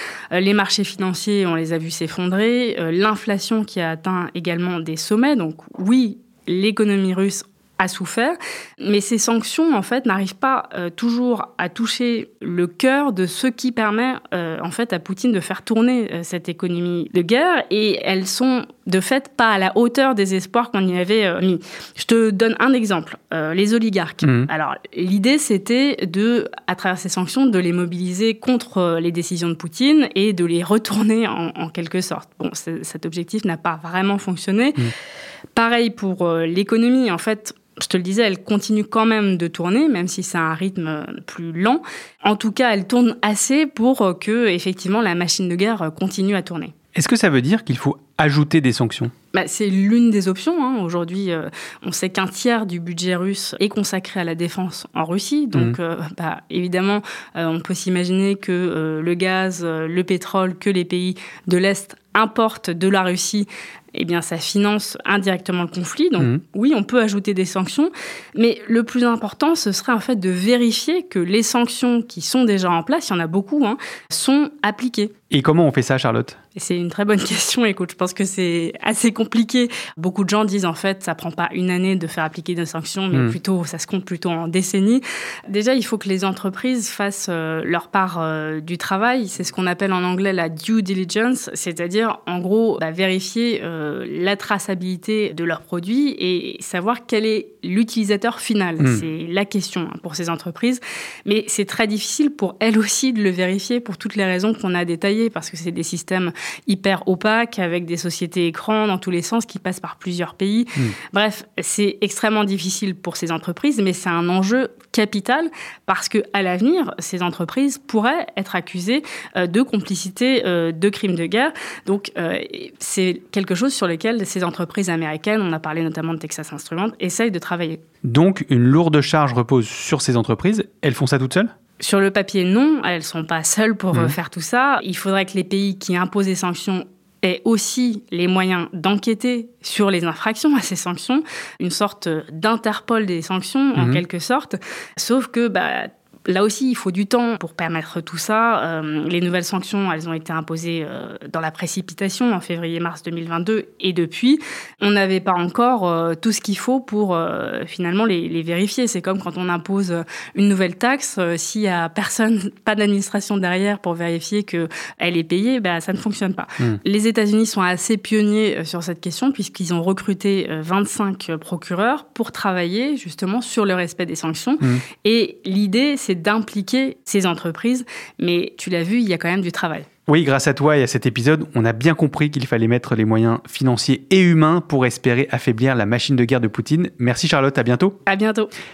Euh, les marchés financiers, on les a vus s'effondrer. Euh, l'inflation qui a atteint également des sommets. Donc oui, l'économie russe a souffert. Mais ces sanctions, en fait, n'arrivent pas euh, toujours à toucher le cœur de ce qui permet, euh, en fait, à Poutine de faire tourner euh, cette économie de guerre. Et elles sont, de fait, pas à la hauteur des espoirs qu'on y avait mis. Je te donne un exemple. les oligarques. Mmh. Alors, l'idée, c'était de, à travers ces sanctions, de les mobiliser contre les décisions de Poutine et de les retourner en, quelque sorte. Bon, cet objectif n'a pas vraiment fonctionné. Mmh. Pareil pour l'économie. En fait, je te le disais, elle continue quand même de tourner, même si c'est un rythme plus lent. En tout cas, elle tourne assez pour que, effectivement, la machine de guerre continue à tourner. Est-ce que ça veut dire qu'il faut ajouter des sanctions? Bah, C'est l'une des options. Hein. Aujourd'hui, euh, on sait qu'un tiers du budget russe est consacré à la défense en Russie. Donc, mmh. euh, bah, évidemment, euh, on peut s'imaginer que le gaz, le pétrole que les pays de l'Est importent de la Russie eh bien, ça finance indirectement le conflit. Donc, mmh. oui, on peut ajouter des sanctions, mais le plus important, ce serait en fait de vérifier que les sanctions qui sont déjà en place, il y en a beaucoup, hein, sont appliquées. Et comment on fait ça, Charlotte? C'est une très bonne question. Écoute, je pense que c'est assez compliqué. Beaucoup de gens disent en fait, ça prend pas une année de faire appliquer des sanctions, mais hmm. plutôt, ça se compte plutôt en décennies. Déjà, il faut que les entreprises fassent euh, leur part euh, du travail. C'est ce qu'on appelle en anglais la due diligence, c'est-à-dire en gros bah, vérifier euh, la traçabilité de leurs produits et savoir quel est l'utilisateur final. Hmm. C'est la question hein, pour ces entreprises, mais c'est très difficile pour elles aussi de le vérifier pour toutes les raisons qu'on a détaillées parce que c'est des systèmes hyper opaques avec des sociétés écrans dans tous les sens qui passent par plusieurs pays. Hmm. Bref, c'est extrêmement difficile pour ces entreprises, mais c'est un enjeu capital parce que à l'avenir, ces entreprises pourraient être accusées euh, de complicité euh, de crimes de guerre. Donc, euh, c'est quelque chose sur lequel ces entreprises américaines, on a parlé notamment de Texas Instruments, essayent de travailler. Donc, une lourde charge repose sur ces entreprises. Elles font ça toutes seules? Sur le papier, non, elles sont pas seules pour euh, mmh. faire tout ça. Il faudrait que les pays qui imposent des sanctions aient aussi les moyens d'enquêter sur les infractions à ces sanctions, une sorte d'interpol des sanctions en mmh. quelque sorte. Sauf que bah, Là aussi, il faut du temps pour permettre tout ça. Euh, les nouvelles sanctions, elles ont été imposées euh, dans la précipitation en février-mars 2022 et depuis, on n'avait pas encore euh, tout ce qu'il faut pour finalement les, vérifier. C'est comme quand on impose une nouvelle taxe, s'il y a personne, pas d'administration derrière pour vérifier que elle est payée, bah, ça ne fonctionne pas. Hmm. Les États-Unis sont assez pionniers sur cette question puisqu'ils ont recruté 25 procureurs pour travailler justement sur le respect des sanctions. Hmm. Et l'idée, c'est d'impliquer ces entreprises. Mais tu l'as vu, il y a quand même du travail. Oui, grâce à toi et à cet épisode, on a bien compris qu'il fallait mettre les moyens financiers et humains pour espérer affaiblir la machine de guerre de Poutine. Merci Charlotte, à bientôt. À bientôt.